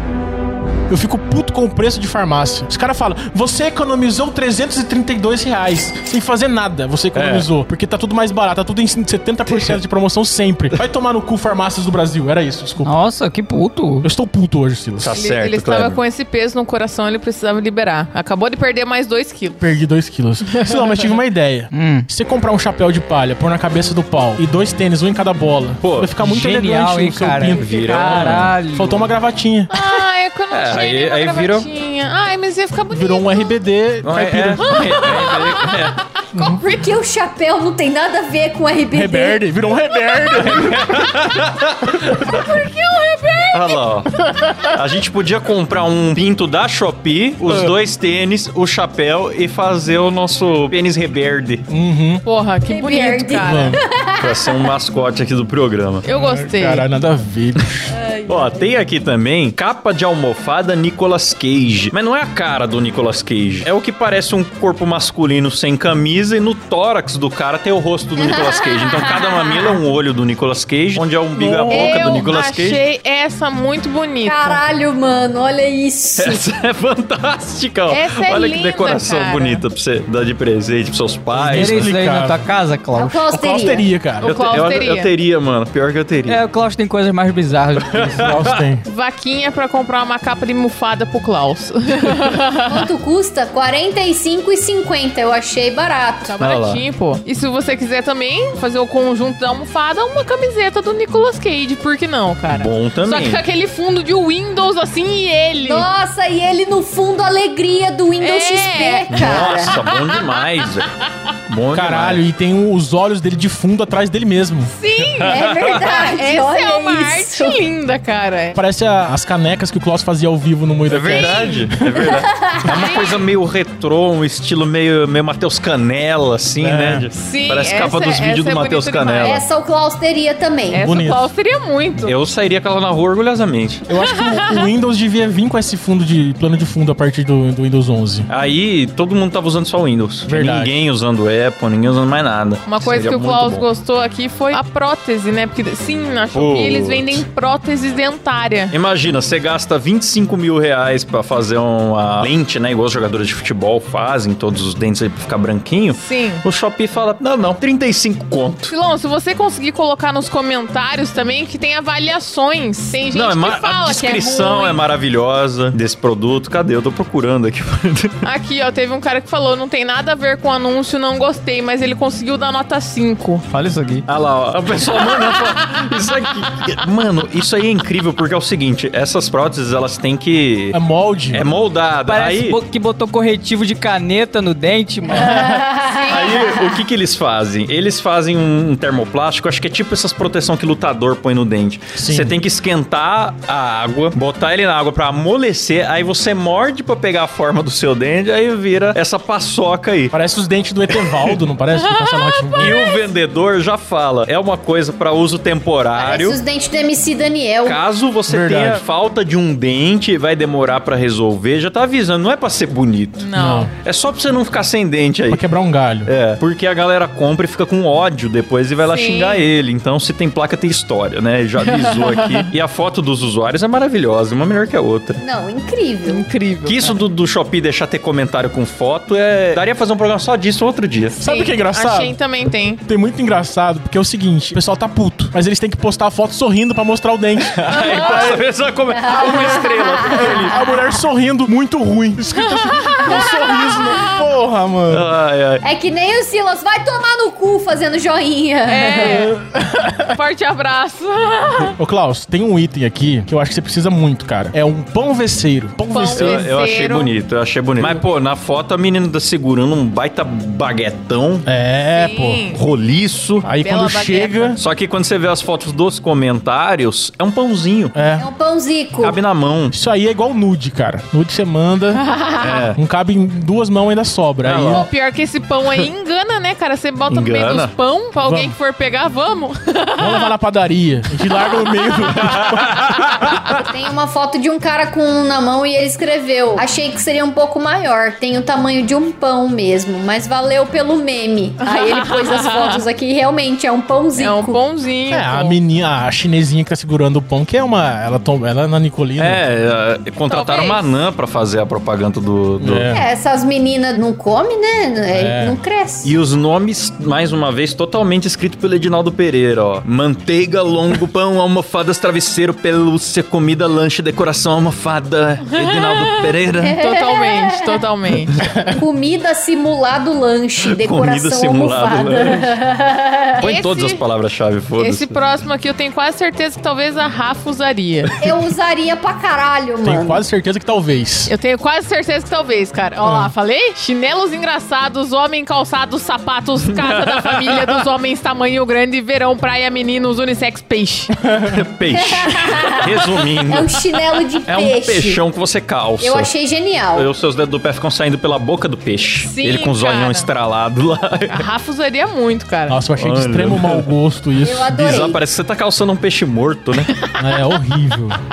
Eu fico puto com o preço de farmácia. Os caras falam, você economizou 332 reais sem fazer nada. É. Você economizou. Porque tá tudo mais barato, tá tudo em 70% de promoção sempre. Vai tomar no cu farmácias do Brasil. Era isso, desculpa. Nossa, que puto. Eu estou puto hoje, Silas. Tá Ele, certo, ele estava Kleber. com esse peso no coração, ele precisava liberar. Acabou de perder mais 2 quilos. Perdi 2 quilos. Silas, mas tive uma ideia. Hum. Se você comprar um chapéu de palha, pôr na cabeça do pau e dois tênis, um em cada bola, Pô, vai ficar muito elegante Genial, hein, no seu cara. pinto. Virou. um- Caralho. Faltou uma gravatinha. Ah, é que eu não É, tinha aí- nenhuma aí virou- gravatinha. Ai, mas ia ficar bonito. Virou um RBD Não, é- caipira. é- é- é- é- Porque o chapéu não tem nada a ver com RBD. Reberde, virou um reberde. Olha lá, ó. A gente podia comprar um pinto da Shopee, Ah. os dois tênis, o chapéu e fazer o nosso pênis reberde. Hum. Porra, que Que bonito, verde. cara. Pra ser um mascote aqui do programa. Eu gostei. Caralho, nada a ver. bicho. Ó, tem aqui também capa de almofada Nicolas Cage. Mas não é a cara do Nicolas Cage. É o que parece um corpo masculino sem camisa e no tórax do cara tem o rosto do Nicolas Cage. Então cada mamilo é um olho do Nicolas Cage, onde é um umbigo é a boca do Eu Nicolas Cage. achei essa muito bonita. Caralho, mano, olha isso. Essa é fantástica, ó. Essa é Olha que linda, decoração cara. bonita pra você dar de presente pros seus pais. Teria isso aí na explicável. tua casa, É o Klaus? Klaus O Klaus teria. teria, cara. O Eu, te- Klaus eu- teria. eu teria, mano. Pior que eu teria. É, o Klaus tem coisas mais bizarras do que isso. O Klaus tem. Vaquinha pra comprar uma capa de mufada pro Klaus. Quanto custa? R$ 45,50. Eu achei barato. Tá Olha lá. baratinho, pô. E se você quiser também fazer o conjunto da almofada, uma camiseta do Nicolas Cage, por que não, cara? Bom Só que também. com aquele fundo de Windows assim e ele. Nossa, e ele no fundo, a alegria do Windows É. XP, cara. Nossa, bom demais, velho. Bom Caralho, demais. e tem o- os olhos dele de fundo atrás dele mesmo. Sim! É verdade, Essa olha é uma isso. arte linda, cara. Parece a- as canecas que o Klaus fazia ao vivo no Moída É verdade, é verdade. É uma coisa meio retrô, um estilo meio, meio Matheus Canela, assim, É. né? De- Sim, Parece essa- capa dos essa vídeos é do Matheus bonita Canela. demais. Essa o Klaus teria também. Essa Bonito. Klaus seria muito. Eu sairia com ela na rua orgulhosamente. Eu acho que o, o Windows devia vir com esse fundo de plano de fundo a partir do, do Windows 11. Aí todo mundo tava usando só o Windows. Verdade. Ninguém usando Apple, ninguém usando mais nada. Uma coisa Seria que o muito Klaus bom. gostou aqui foi a prótese, né? Porque sim, na Shopee Putz. eles vendem prótese dentária. Imagina, você gasta 25 mil reais pra fazer uma lente, né? Igual os jogadores de futebol fazem, todos os dentes aí pra ficar branquinho. Sim. O Shopee fala, não, não, 35 conto. Filon, se você conseguir colocar nos comentários também que tem avaliações. Tem gente não, é ma- que fala a descrição que é, é ruim. maravilhosa desse produto. Cadê? Eu tô procurando aqui. Aqui, ó, teve um cara que falou, não tem nada a ver com o anúncio, não gostei, mas ele conseguiu dar nota 5. Fala isso aqui. Ah lá, ó. A pessoa, mano, ela fala, isso aqui. Mano, isso aí é incrível, porque é o seguinte: essas próteses, elas têm que. É molde. É moldada. Parece aí, É. bo- que botou corretivo de caneta no dente, mano. aí, o que que eles fazem? Eles fazem um, um termoplástico, acho que é tipo essas proteção que lutador põe no dente. Sim. Você tem que esquentar a água, botar ele na água pra amolecer, aí você morde pra pegar a forma do seu dente, aí vira essa paçoca aí. Parece os dentes do Etevaldo, não parece? Do Castelotti. E o vendedor já fala, é uma coisa pra uso Parece temporário. os dentes do MC Daniel. Caso você Verdade. tenha falta de um dente, vai demorar pra resolver, já tá avisando, não é pra ser bonito. Não. É só pra você não ficar sem dente aí. pra quebrar um galho. É. ideia, porque a galera compra e fica com ódio depois e vai lá Sim. xingar ele. Então, se tem placa, tem história, né? Já avisou aqui. E a foto dos usuários é maravilhosa, uma melhor que a outra. Não, incrível. Incrível. Que isso do, do Shopee deixar ter comentário com foto é. Daria pra fazer um programa só disso outro dia. Sabe o que é engraçado? A Shein também tem. Tem muito engraçado, porque é o seguinte, o pessoal tá puto, mas eles têm que postar a foto sorrindo pra mostrar o dente. Aí tá, passa a pessoa come... ah, uma estrela. tô feliz. a mulher sorrindo, muito ruim. Escrito assim, com um sorriso, né? Porra, mano. Ai, ai. É que nem o Silas, vai tomar no cu fazendo joinha. É. Forte abraço. Ô, Klaus, tem um item aqui que eu acho que você precisa muito, cara. É um pão veceiro. Pão, Pão Eu, veceiro. veceiro. eu achei bonito, eu achei bonito. Mas, pô, na foto a menina tá segurando um baita baguetão É, Sim. roliço. pô. Aí Bela quando bagueta. chega... Só que quando você vê as fotos dos comentários, é um pãozinho. É um pãozico. Cabe na mão. Isso aí é igual nude, cara. Nude você manda, É. não cabe em duas mãos ainda sobra. Não, Aí, Pô, pior que esse pão aí engana, né, cara? Você bota no meio Engana. dos pão pra alguém Vamos. que for pegar, vamos. vamos levar na padaria. A gente larga no meio do... Tem uma foto de um cara com um na mão e ele escreveu: Achei que seria um pouco maior, tem o tamanho de um pão mesmo, mas valeu pelo meme. Aí ele pôs as fotos aqui e realmente é um pãozinho. É um pãozinho. É, a pô. menina, a chinesinha que tá segurando o pão, que é uma... Ela, tom... ela é na Nicolina. É, é, contrataram Talvez. uma anã pra fazer a propaganda do. do- É. É, essas meninas não comem, né? É. É, Não cresce. E os nomes, mais uma vez, totalmente escrito pelo Edinaldo Pereira, ó. Manteiga, longo, pão, almofadas, travesseiro, pelúcia, comida, lanche, decoração, almofada. Edinaldo Pereira. Totalmente, totalmente. Comida simulado lanche, decoração simulado almofada. Põe Esse- todas as palavras-chave, foda-se. Esse próximo aqui eu tenho quase certeza que talvez a Rafa usaria. Eu usaria pra caralho, mano. Tenho quase certeza que talvez. Eu tenho quase certeza que talvez, cara. Ó Ah. lá, falei? Chinelos engraçados, homem calçado, sapatos, casa da família dos homens, tamanho grande, verão, praia, meninos, unissex, peixe. Peixe. Resumindo, É um chinelo de é um peixe. peixão que você calça. Eu achei genial. Os seus dedos do pé ficam saindo pela boca do peixe. Sim, Ele com os cara. olhão estralado lá. A Rafa usaria muito, Ah, cara. Nossa, eu achei Olha. de extremo mau gosto isso. Eu adorei. Bizarro, parece que você tá calçando um peixe morto, né? É horrível.